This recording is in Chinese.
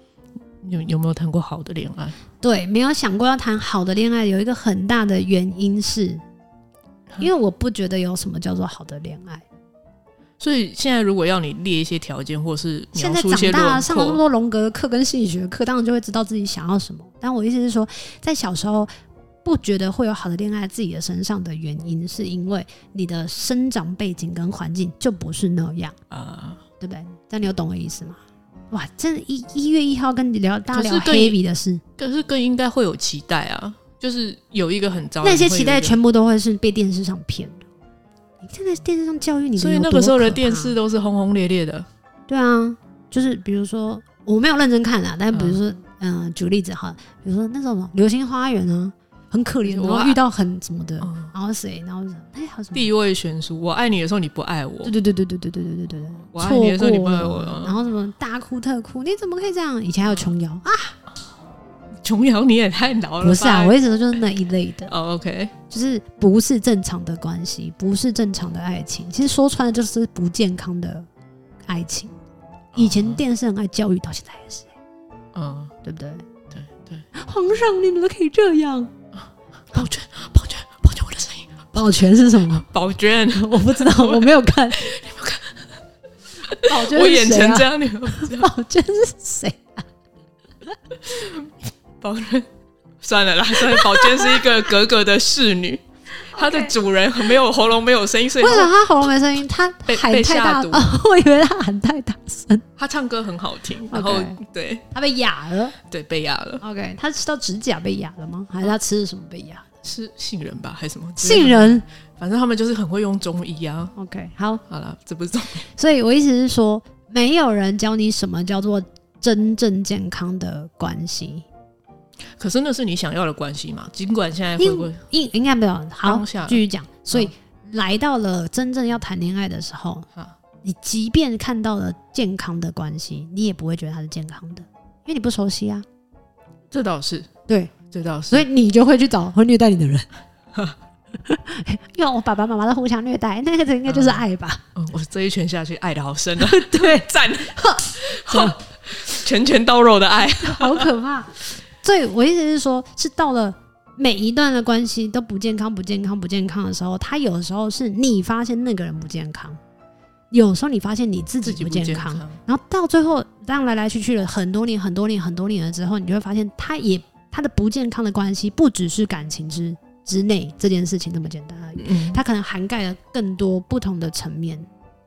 有有没有谈过好的恋爱？对，没有想过要谈好的恋爱，有一个很大的原因是，嗯因为我不觉得有什么叫做好的恋爱。所以现在如果要你列一些条件，或是现在描述一些长大了，啊轮上了那么廓，多荣格课跟心理学课，当然就会知道自己想要什么。但我意思是说，在小时候不觉得会有好的恋爱在自己的身上的原因，是因为你的生长背景跟环境就不是那样，啊，对不对？但你有懂我意思吗？哇，真的一一月一号跟你聊大家可聊是对 heavy 的事，但是更应该会有期待啊，就是有一个很糟的那些会有期待一个全部都会是被电视上骗的。你站在电视上教育你，所以那个时候的电视都是轰轰烈烈的，对啊，就是比如说我没有认真看啊，但比如说，嗯、举例子哈，比如说那种《流星花园》啊，很可怜，然我后遇到很什么的，嗯然后谁，然后什么哎，还有什么？地位悬殊。我爱你的时候你不爱我对，对对对对对对对对对我对，爱你的时错候你过不爱了，我啊然后什么大哭特哭，你怎么可以这样？以前还有琼瑶啊，琼瑶你也太老了吧。不是啊，我一直说就是那一类的，哦，OK，就是不是正常的关系，不是正常的爱情，其实说穿了就是不健康的爱情。啊以前电视很爱教育，到现在也是，嗯，对不对？对对。皇上，你怎么可以这样？宝娟，宝娟，宝娟，我的声音，保全是什啊么？宝娟， 我不知 道，我没有看。保全我是演谁成啊这？样，你们不知道保全是谁？宝娟。算了啦，算了，宝娟是一个格格的侍女，她的主人没有喉咙没有声音，所以为什她么他喉咙没声音？他被喊被太大下毒啊！ 我以为他喊太大声，她唱歌很好听，然后 OK 对他被哑了。对被压了， OK，他吃到指甲被哑了吗？还是他吃了什么被哑？是杏仁吧还是什么？杏，仁。反正他们就是很会用中医啊。 OK，好。好了，这 不是重所以我意思是说，没有人教你什么叫做真正健康的关系。可是那是你想要的关系嘛？尽管现在回归应应应该没有。好当，下继续讲。所以来到了真正要谈恋爱的时候，啊，你即便看到了健康的关系，你也不会觉得它是健康的，因为你不熟悉啊。这倒是，对，这倒是。 所以你就会去找会虐待你的人。 因为我爸爸妈妈都互相虐待，那个应该就是爱吧？嗯，我这一拳下去，爱的好深啊！ 对，赞，呵 拳拳到肉的爱。 好可怕。所以我意思是说，是到了每一段的关系都不健康、不健康、不健康的时候，他有时候是你发现那个人不健康，有时候你发现你自己不健康，然后到最后，这样来来去去了很多年、很多年、很多年了之后，你就会发现，他也他的不健康的关系，不只是感情之之内这件事情这么简单而已，嗯，它可能涵盖了更多不同的层面。